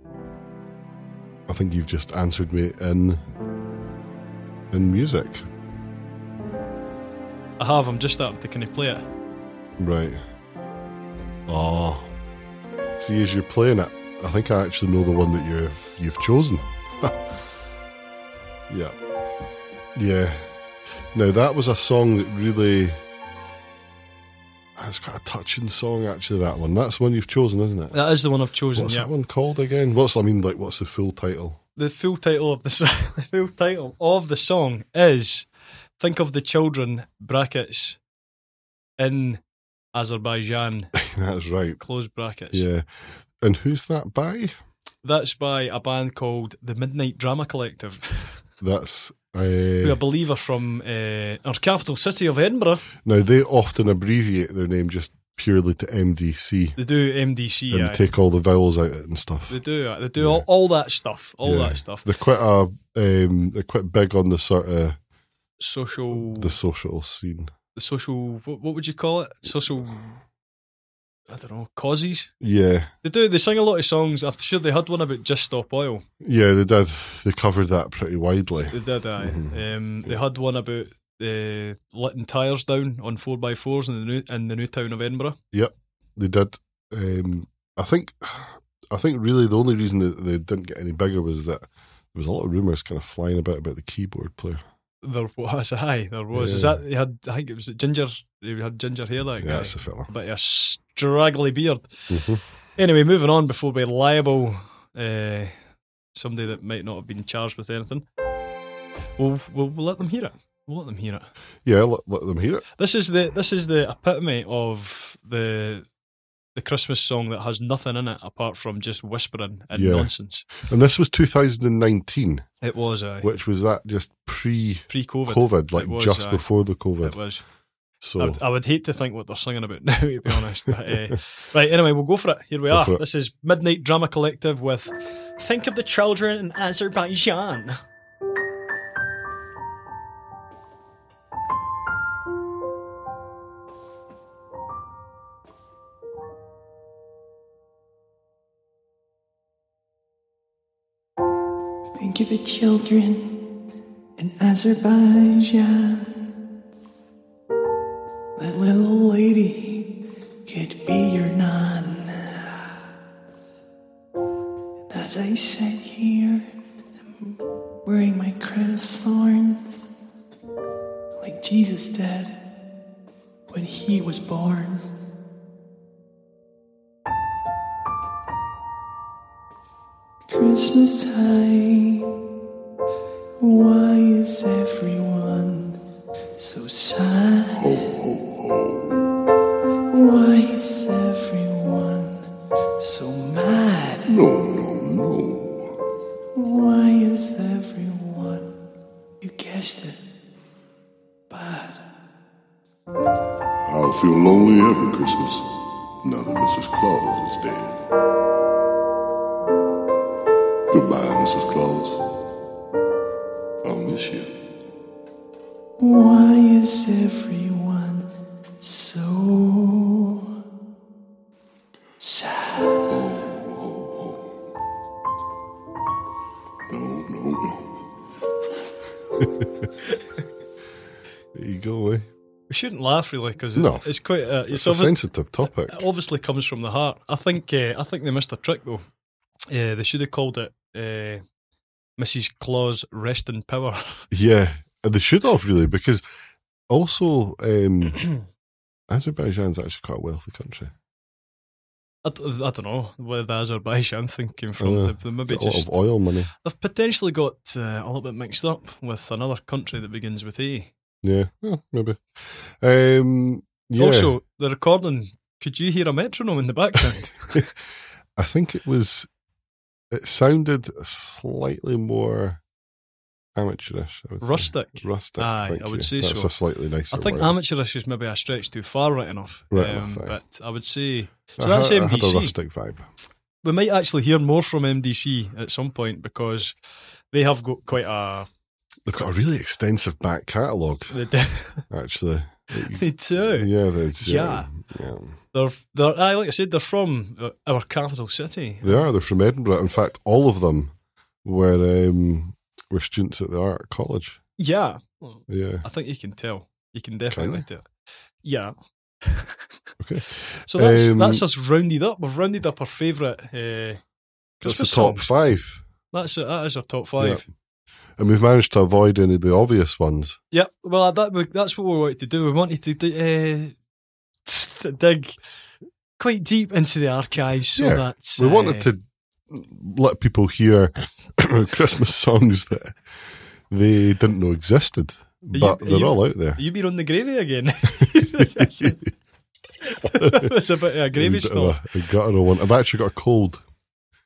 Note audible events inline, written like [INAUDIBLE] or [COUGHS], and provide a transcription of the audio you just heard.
I think you've just answered me in in music, I have. I'm just starting to kind of play it. right? Oh, see, as you're playing it, I think I actually know the one that you've you've chosen. [LAUGHS] yeah, yeah. Now that was a song that really. That's quite a touching song, actually. That one. That's the one you've chosen, isn't it? That is the one I've chosen. What's yeah. that one called again? What's I mean, like, what's the full title? [LAUGHS] The full title of the so- [LAUGHS] the full title of the song is "Think of the Children" brackets in [LAUGHS] Azerbaijan that's right. close brackets. Yeah. And who's that by? That's by a band called the Midnight Drama Collective. That's. who I Uh, believe are from uh, our capital city of Edinburgh. now they often abbreviate their name just purely to MDC. They do MDC. and aye. they take all the vowels out and stuff. They do. uh, They do all, all that stuff. All Yeah. that stuff. They're quite a, um, they're quite big on the sort of Social. the The, social scene. social. What, what would you call it? Social. I don't know. Causes. Yeah, They do. They sing a lot of songs. I'm sure they had one about just stop oil. yeah, they did. They covered that pretty widely. They did. Aye. Mm-hmm. Um, they had one about. Uh, letting tires down on four by fours in the new in the new town of Edinburgh. Yep, they did. Um, I think, I think really the only reason that they didn't get any bigger was that there was a lot of rumors kind of flying about about the keyboard player. There was [LAUGHS] aye, there was. Is Yeah. that he had? I think it was ginger. He had ginger hair. That Yeah, guy. that's the fella. bit of a straggly beard. Mm-hmm. Anyway, moving on before we liable uh, somebody that might not have been charged with anything. We'll, we'll, we'll let them hear it. We'll let them hear it. Yeah, let, let them hear it. This is the this is the epitome of the the Christmas song that has nothing in it apart from just whispering and Yeah. nonsense. And this was 2019, It was uh, which was that just pre-COVID, pre-COVID. like It was, just aye. before the Oh. It COVID. was. So I, would, I would hate to think what they're singing about [LAUGHS] now, to be honest. But, uh, right, anyway, we'll go for it. Here we Go are. for it. This is Midnight Drama Collective with Think of the Children in Azerbaijan. Think of the children in Azerbaijan. That little lady could be your nun. And as I sit here, I'm wearing my crown of thorns, like Jesus did when he was born. Christmas time. Why is everyone so sad? Why is everyone so mad? No, no, no. Why is everyone, you guessed it, bad? I'll feel lonely every Christmas now that Mrs. Claus is dead. Goodbye, Mrs. Claus. I'll miss you. Why is everyone so sad? eh? shouldn't laugh really because No. it's quite. Uh, it's It's a obvi- sensitive topic. it obviously comes from the heart. I think. Uh, I think they missed a trick though. Uh, they should have called it uh, Mrs. Claus Rest in Power. [LAUGHS] Yeah, and they should have really because also um, Azerbaijan's actually quite a wealthy country. I, d- I don't know where the Azerbaijan thing came from. Yeah. they, they maybe Got a lot just of oil money. they've potentially got uh, a little bit mixed up with another country that begins with A. Yeah, yeah maybe. Um, yeah, Also, the recording. Could you hear a metronome in the background? [LAUGHS] I think it was. It sounded slightly more amateurish. I would say. Rustic. Rustic. Aye, thank I would you. say That's so. a slightly nicer. I think word. amateurish is maybe a stretch too far, right enough. Um, Right enough, aye. but I would say I so. That's had- I had a MDC. rustic vibe. we might actually hear more from MDC at some point because they have got quite a. They've got a really extensive back catalogue, They, do- [LAUGHS] actually. they do. Yeah, that's, uh, Yeah. yeah. They're, they're, aye, like I said, they're from uh, our capital city. They are. They're from Edinburgh. In fact, all of them were um, were students at the art college. Yeah. Yeah. I think you can tell. You can definitely Can tell. Yeah. [LAUGHS] Okay. So that's Um, that's us rounded up. We've rounded up our favourite. Uh, That's Christmas the top songs. five, That's that is our top five. and we've managed to avoid any of the obvious ones. Yep. Well, that we- that's what we wanted to do. We wanted to, d- uh, [LAUGHS] to dig quite deep into the archives so Yeah, that We uh, wanted to let people hear [COUGHS] Christmas songs that they didn't know existed, you- but are they're you- all out there. You be on the gravy [LAUGHS] again. [LAUGHS] That was a bit of a gravy And, uh, snort. I got one. I've actually got a cold,